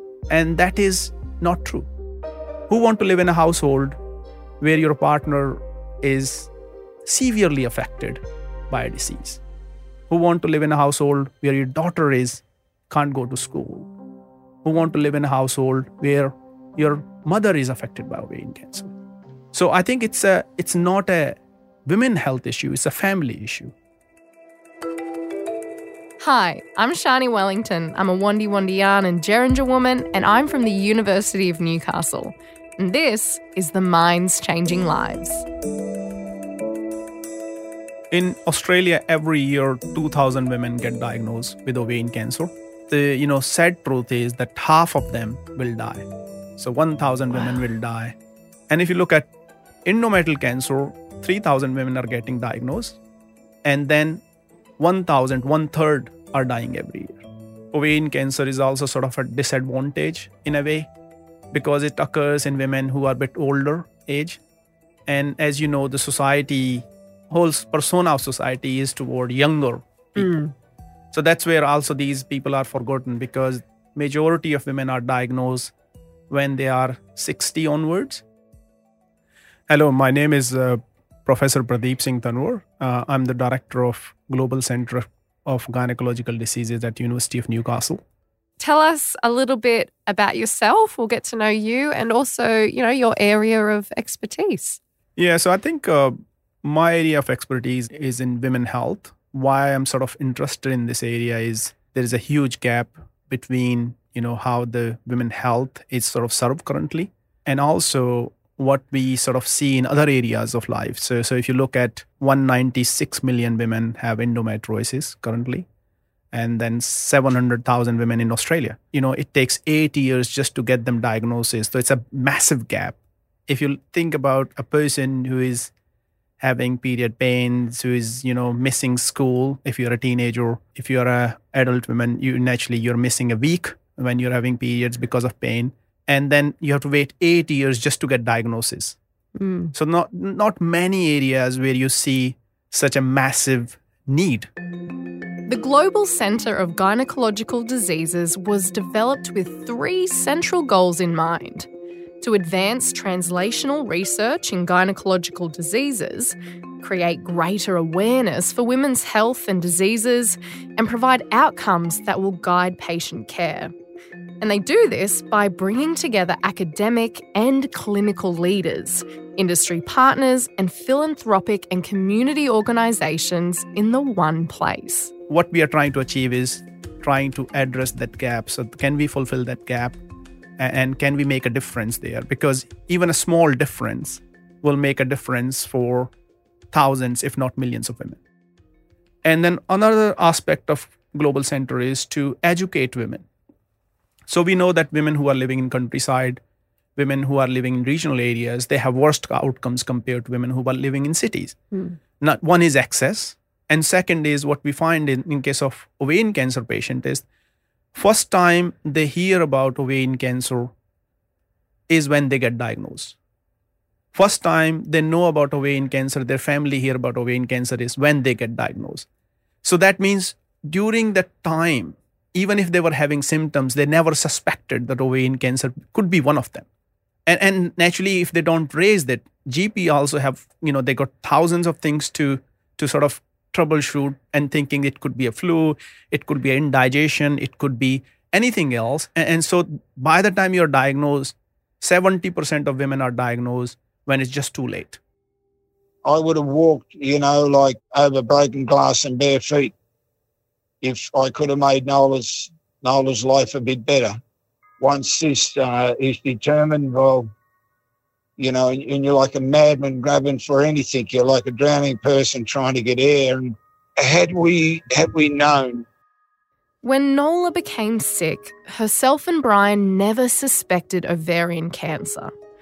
And that is not true who want to live in a household where your partner is severely affected by a disease? Who want to live in a household where your daughter is can't go to school? Who want to live in a household where your mother is affected by ovarian cancer? So I think it's a it's not a women health issue, it's a family issue. Hi, I'm Shahni Wellington. I'm a Wandi Wandiyan and Geringer woman, and I'm from the University of Newcastle. And this is the Minds Changing Lives. In Australia, every year, 2,000 women get diagnosed with ovarian cancer. The you know sad truth is that half of them will die. So 1,000 women will die. And if you look at endometrial cancer, 3,000 women are getting diagnosed, and then 1,000, one third are dying every year. Ovarian cancer is also sort of a disadvantage in a way because it occurs in women who are a bit older age. And as you know, the society, whole persona of society is toward younger people. So that's where also these people are forgotten because majority of women are diagnosed when they are 60 onwards. Hello, my name is uh, Professor Pradeep Singh Tanwar. Uh, I'm the director of Global Center of Gynecological Diseases at University of Newcastle. Tell us a little bit about yourself. We'll get to know you and also, you know, your area of expertise. Yeah, so I think uh, my area of expertise is in women health. Why I'm sort of interested in this area is there is a huge gap between you know how the women health is sort of served currently, and also what we sort of see in other areas of life. So, so if you look at 196 million women have endometriosis currently, and then 700,000 women in Australia. You know, it takes eight years just to get them diagnosis. So it's a massive gap. If you think about a person who is having period pains, who is, you know, missing school, if you're a teenager, if you're a adult woman, you naturally you're missing a week when you're having periods because of pain. And then you have to wait eight years just to get diagnosis. Hmm. So not not many areas where you see such a massive need. The Global Centre of Gynecological Diseases was developed with three central goals in mind to advance translational research in gynecological diseases, create greater awareness for women's health and diseases, and provide outcomes that will guide patient care. And they do this by bringing together academic and clinical leaders, industry partners, and philanthropic and community organisations in the one place. What we are trying to achieve is trying to address that gap. So, can we fulfill that gap? And can we make a difference there? Because even a small difference will make a difference for thousands, if not millions, of women. And then another aspect of Global Center is to educate women. So we know that women who are living in countryside, women who are living in regional areas, they have worse outcomes compared to women who are living in cities. Hmm. Not one is access, and second is what we find in, in case of ovarian cancer patient is first time they hear about ovarian cancer is when they get diagnosed. First time they know about ovarian cancer, their family hear about ovarian cancer is when they get diagnosed. So that means during that time, even if they were having symptoms, they never suspected that ovarian cancer could be one of them. And, and naturally, if they don't raise that, GP also have, you know, they got thousands of things to to sort of troubleshoot and thinking it could be a flu, it could be indigestion, it could be anything else. And, and so by the time you're diagnosed, 70% of women are diagnosed when it's just too late. I would have walked, you know, like over broken glass and bare feet if I could have made Nola's Nola's life a bit better. Once this uh, is determined, well, you know, and, and you're like a madman grabbing for anything. You're like a drowning person trying to get air. And had we had we known When Nola became sick, herself and Brian never suspected ovarian cancer.